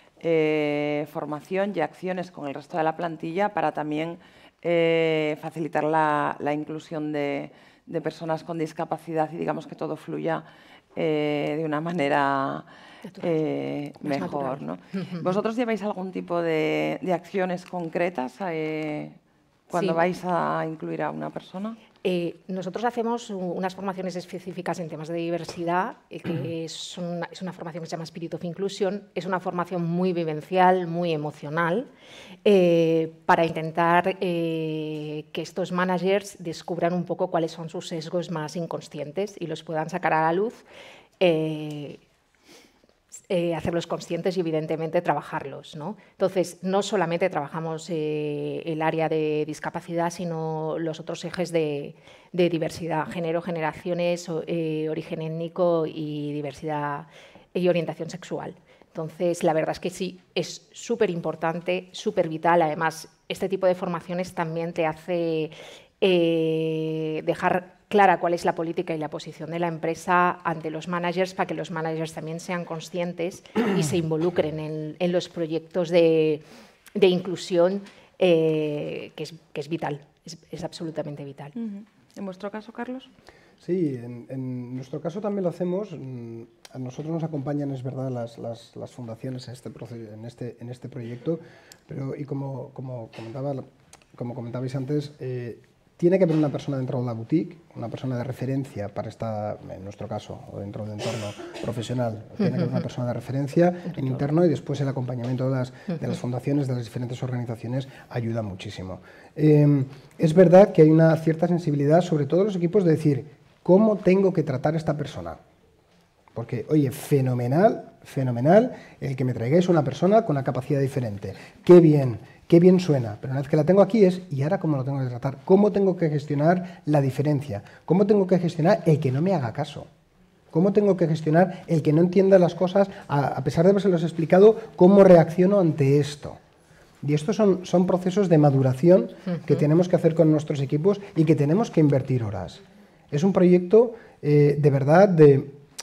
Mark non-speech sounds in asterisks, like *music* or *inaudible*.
eh, formación y acciones con el resto de la plantilla para también eh, facilitar la, inclusión de, personas con discapacidad y digamos que todo fluya eh, de una manera mejor. *laughs* ¿Vosotros lleváis algún tipo de, acciones concretas cuando vais a incluir a una persona? Eh, nosotros hacemos unas formaciones específicas en temas de diversidad, eh, que es una, formación que se llama Spirit of Inclusion, es una formación muy vivencial, muy emocional, eh, para intentar que estos managers descubran un poco cuáles son sus sesgos más inconscientes y los puedan sacar a la luz eh, hacerlos conscientes y evidentemente trabajarlos. ¿no? Entonces, no solamente trabajamos eh, el área de discapacidad, sino los otros ejes de, diversidad, género, generaciones, eh, origen étnico y diversidad y orientación sexual. Entonces, la verdad es que sí, es súper importante, súper vital. Además, este tipo de formaciones también te hace dejar clara cuál es la política y la posición de la empresa ante los managers para que los managers también sean conscientes y se involucren en, los proyectos de, inclusión, eh, que, es, vital, es, absolutamente vital. ¿En vuestro caso, Carlos? Sí, en, nuestro caso también lo hacemos. Mm, a nosotros nos acompañan, es verdad, las, las, fundaciones en este, en, este, en este proyecto, pero y como, como, comentaba, como comentabais antes, eh, tiene que haber una persona dentro de la boutique, una persona de referencia para esta, en nuestro caso, o dentro del entorno profesional. Tiene que haber una persona de referencia en interno y después el acompañamiento de las, de las fundaciones, de las diferentes organizaciones, ayuda muchísimo. Em, es verdad que hay una cierta sensibilidad, sobre todo los equipos, de decir, ¿cómo tengo que tratar a esta persona? Porque, oye, fenomenal, fenomenal el que me traigáis una persona con una capacidad diferente. Qué bien qué bien suena, pero una vez que la tengo aquí es, ¿y ahora cómo lo tengo que tratar? ¿Cómo tengo que gestionar la diferencia? ¿Cómo tengo que gestionar el que no me haga caso? ¿Cómo tengo que gestionar el que no entienda las cosas, a, pesar de haberse explicado, cómo reacciono ante esto? Y estos son, son procesos de maduración que tenemos que hacer con nuestros equipos y que tenemos que invertir horas. Es un proyecto eh, de verdad de,